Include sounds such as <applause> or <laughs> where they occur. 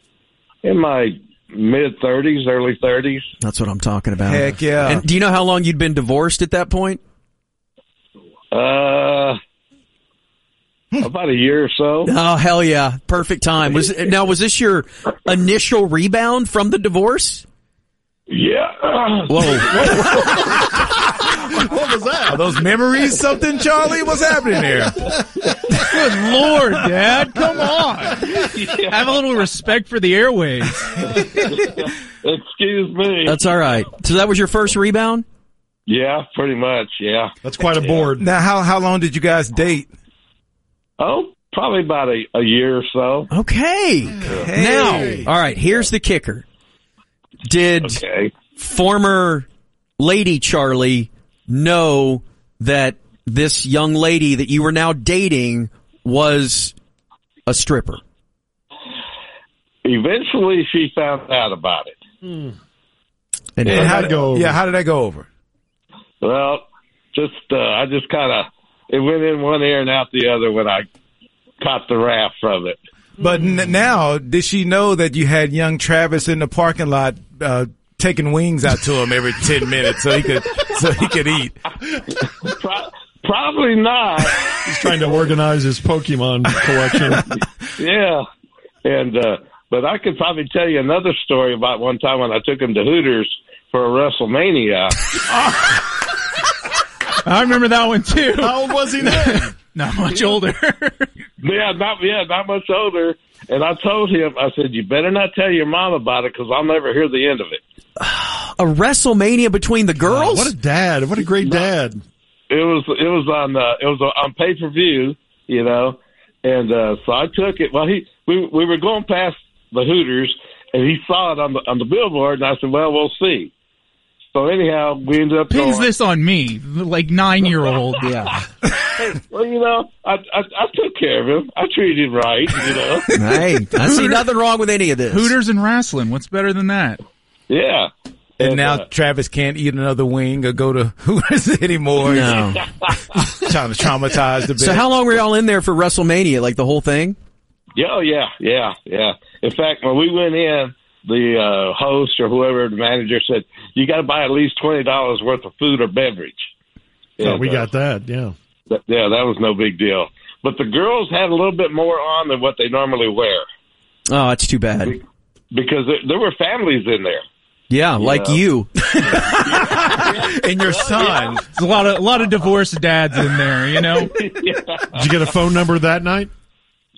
in my mid 30s, early 30s. That's what I'm talking about. Heck yeah. And do you know how long you'd been divorced at that point? Uh, about a year or so. Oh hell yeah, perfect time. Was now was this your initial rebound from the divorce? Yeah. Whoa, Are those memories something, Charlie? What's happening here? Good lord, Dad, come on! Have a little respect for the airwaves. <clears throat> Excuse me. that's all right. So that was your first rebound. yeah, pretty much. Yeah. That's quite a board. Now, how how long did you guys date? Oh, probably about a, a year or so. Okay. Now, all right. Here's the kicker. Did Okay. former lady Charlie know that this young lady that you were now dating was a stripper? Eventually, she found out about it. And Yeah, how that'd go over. Yeah, how did that go over? Well, just uh, I just kind of it went in one ear and out the other when I caught the raft from it. But n- now, did she know that you had young Travis in the parking lot uh, taking wings out to him every <laughs> ten minutes so he could so he could eat? Pro- probably not. He's trying to organize his Pokemon collection. Yeah, and uh, but I could probably tell you another story about one time when I took him to Hooters for a WrestleMania. I remember that one too. How old was he then? <laughs> Not much older. yeah, not yeah, not much older. And I told him, I said, "You better not tell your mom about it because I'll never hear the end of it." a WrestleMania between the girls? What a dad! What a great dad! It was it was on uh, it was on pay per view, you know. And uh, so I took it. Well, he we we were going past the Hooters, and he saw it on the on the billboard, and I said, "Well, we'll see." So anyhow, we ended up Pins going. this on me, like nine year old. yeah. Well, you know, I, I I took care of him. I treated him right, you know. <laughs> <laughs> hey, I see nothing wrong with any of this. Hooters and wrestling. What's better than that? yeah. And now uh, Travis can't eat another wing or go to <laughs> Hooters anymore. No. <laughs> trying to traumatize the baby. So how long were y'all in there for WrestleMania? Like the whole thing? yeah, oh, yeah, yeah, yeah. In fact, when we went in, the uh, host or whoever the manager said, "You got to buy at least twenty dollars worth of food or beverage." Oh, And, we uh, got that. Yeah. th- yeah, that was no big deal. But the girls had a little bit more on than what they normally wear Oh, that's too bad. because there, there were families in there. Yeah, like you. and your son? There's a lot of a lot of divorced dads in there, you know. Did you get a phone number that night?